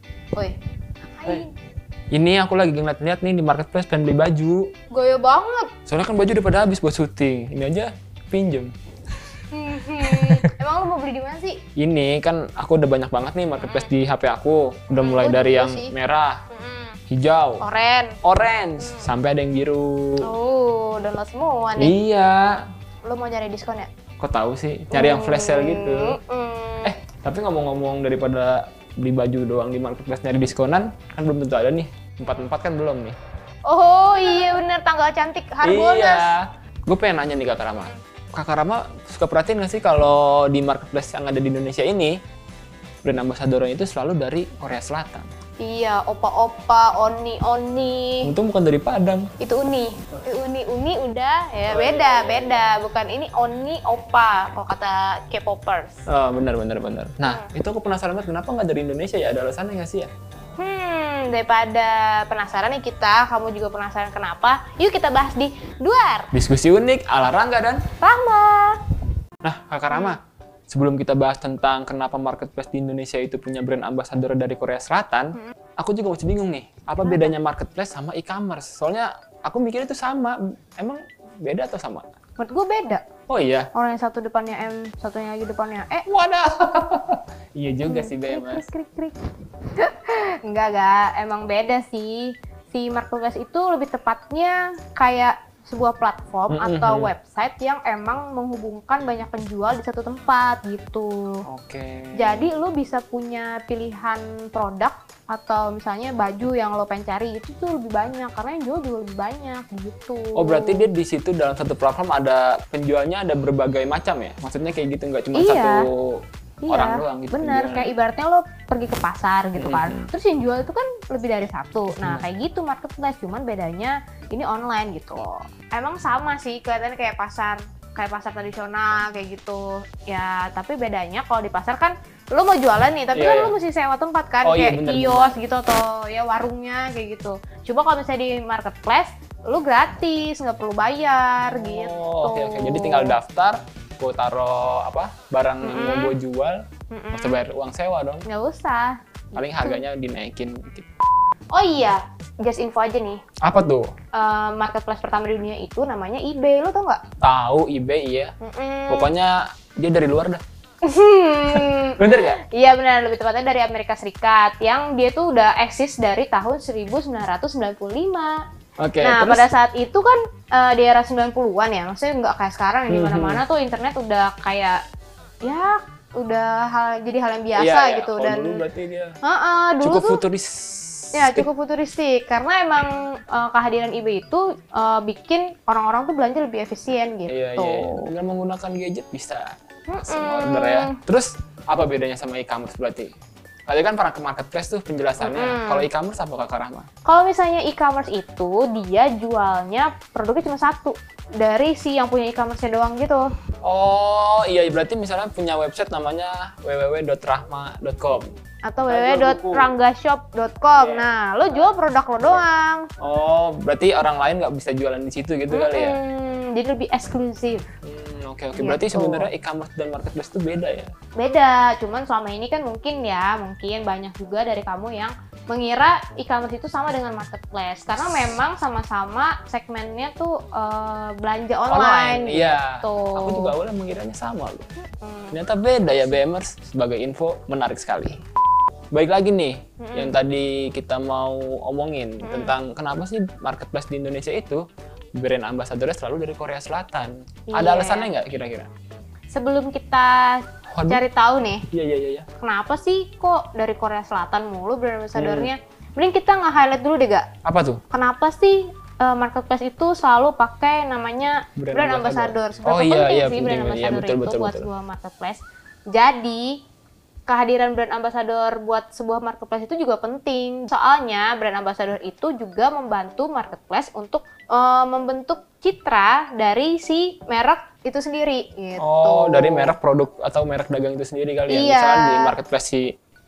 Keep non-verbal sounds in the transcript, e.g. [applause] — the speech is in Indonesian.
Woi, ngapain? Ini aku lagi ngeliat-liat nih di marketplace pengen beli baju. Goyo banget. [laughs] Soalnya kan baju udah pada habis buat syuting. Ini aja pinjem. Emang lu mau beli di mana sih? Ini kan aku udah banyak banget nih marketplace di HP aku. Udah mulai aku dari juga yang Oh, gitu sih. merah, Mm-mm. hijau, Oren. orange, sampai ada yang biru. Oh, download semua nih. Iya. Lu mau nyari diskon ya? Kok tahu sih? Cari yang flash sale gitu. Mm-mm. Eh, tapi ngomong-ngomong daripada beli baju doang di marketplace nyari diskonan, kan belum tentu ada nih. Empat-empat kan belum nih. Oh iya bener tanggal cantik Harbolnas. Iya. Gue pengen nanya nih Kakak Rama. Kakak Rama suka perhatiin nggak sih kalau di marketplace yang ada di Indonesia ini brand ambassadornya itu selalu dari Korea Selatan. Iya, opa-opa, oni-oni. Untung bukan dari Padang. Itu uni. Itu uni, uni udah ya beda, beda. Bukan ini oni opa kalau kata K-popers. Oh, benar benar benar. Nah, itu aku penasaran banget kenapa nggak dari Indonesia ya? Ada alasannya nggak sih ya? Hmm, daripada penasaran nih kita, kamu juga penasaran kenapa? Yuk kita bahas di Duar Diskusi unik ala Rangga dan Rahma. Nah, Kakak Rama, sebelum kita bahas tentang kenapa marketplace di Indonesia itu punya brand ambassador dari Korea Selatan, aku juga masih bingung nih, apa bedanya marketplace sama e-commerce? Soalnya aku mikir itu sama. Emang beda atau sama? Menurut gue beda. Oh iya. Orang yang satu depannya M, satunya lagi depannya E. Wadah. [laughs] iya juga sih, Krik, Bema. krik, krik, [laughs] krik. Enggak, enggak. Emang beda sih. Si marketplace itu lebih tepatnya kayak sebuah platform Mm-mm. atau website yang emang menghubungkan banyak penjual di satu tempat gitu. Oke. Jadi lu bisa punya pilihan produk atau misalnya baju yang lo pengen cari itu tuh lebih banyak karena yang jual juga lebih banyak gitu. Oh berarti dia di situ dalam satu platform ada penjualnya ada berbagai macam ya? Maksudnya kayak gitu nggak cuma Iya. satu Iya, orang doang gitu? Bener, penjualnya. kayak ibaratnya lo pergi ke pasar gitu kan. Mm-mm. Terus yang jual itu kan lebih dari satu. Nah, kayak gitu marketplace, cuman bedanya ini online gitu. Emang sama sih kelihatannya kayak pasar, kayak pasar tradisional kayak gitu. Ya, tapi bedanya kalau di pasar kan lo mau jualan nih, tapi Iya, kan iya. lo mesti sewa tempat kan Oh, iya, kayak bener, kios gitu atau ya warungnya kayak gitu. Coba kalau misalnya di marketplace lo gratis, nggak perlu bayar gitu. Oh, oke oke. Jadi tinggal daftar, gue taro apa barang yang mau Mm-mm. gue jual, Mm-mm. harus bayar uang sewa dong. Nggak usah. Paling Gitu. harganya dinaikin gitu. dikit. Oh iya, just info aja nih. Apa tuh? Eh, marketplace pertama di dunia itu namanya eBay, lo tau nggak? Tahu eBay iya. Pokoknya dia dari luar dah. Hmm. Bener gak? Iya benar, lebih tepatnya dari Amerika Serikat yang dia tuh udah eksis dari tahun 1995. Oke. nah, terus pada saat itu kan eh, di era 90-an ya, maksudnya nggak kayak sekarang Hmm, yang di mana-mana tuh internet udah kayak ya udah hal jadi hal yang biasa Iya, iya. gitu Oh, dan dulu berarti dia Heeh, dulu cukup tuh futuris. Ya cukup futuristik karena emang eh, kehadiran eBay itu eh, bikin orang-orang tuh belanja lebih efisien gitu. Iya iya. Dengan menggunakan gadget bisa langsung Mm-mm. order ya. Terus apa bedanya sama e-commerce berarti? Tadi kan para ke marketplace tuh penjelasannya. Mm-mm. Kalau e-commerce apa Kakak Rahma? Kalau misalnya e-commerce itu dia jualnya produknya cuma satu dari si yang punya e-commerce doang gitu. Oh iya berarti misalnya punya website namanya www.rahma.com. Atau Nah, jual buku. www.ranggashop.com. Iya. Nah, lo jual produk lo doang. Oh berarti orang lain nggak bisa jualan di situ gitu kali ya? Mm, jadi lebih eksklusif. Hmm, Oke oke berarti Gitu. sebenarnya e-commerce dan marketplace itu beda ya? Beda, cuman selama ini kan mungkin ya, mungkin banyak juga dari kamu yang mengira e-commerce itu sama dengan marketplace karena memang sama-sama segmennya tuh eh, belanja online. Iya. gitu. Aku juga awalnya mengiranya sama loh. Mm. Ternyata beda ya BMers. Sebagai info menarik sekali. Baik lagi nih yang tadi kita mau omongin tentang kenapa sih marketplace di Indonesia itu brand ambasadornya selalu dari Korea Selatan. Iya. Ada alasannya nggak kira-kira? Sebelum kita Waduh. cari tahu nih, Iya iya iya. iya. kenapa sih kok dari Korea Selatan mulu brand ambassador-nya? Iya, Mending kita nge-highlight dulu deh, Gak. Apa tuh? Kenapa sih eh, marketplace itu selalu pakai namanya Brand brand, ambassador. ambassador? Seberapa Oh, iya, penting iya, sih penting brand banget. Iya, ambassador betul, itu betul, buat betul. sebuah marketplace? Jadi kehadiran brand ambassador buat sebuah marketplace itu juga penting. Soalnya brand ambassador itu juga membantu marketplace untuk eh, membentuk citra dari si merek itu sendiri. Gitu. Oh, dari merek produk atau merek dagang itu sendiri kali ya. Iya. Misalnya di marketplace si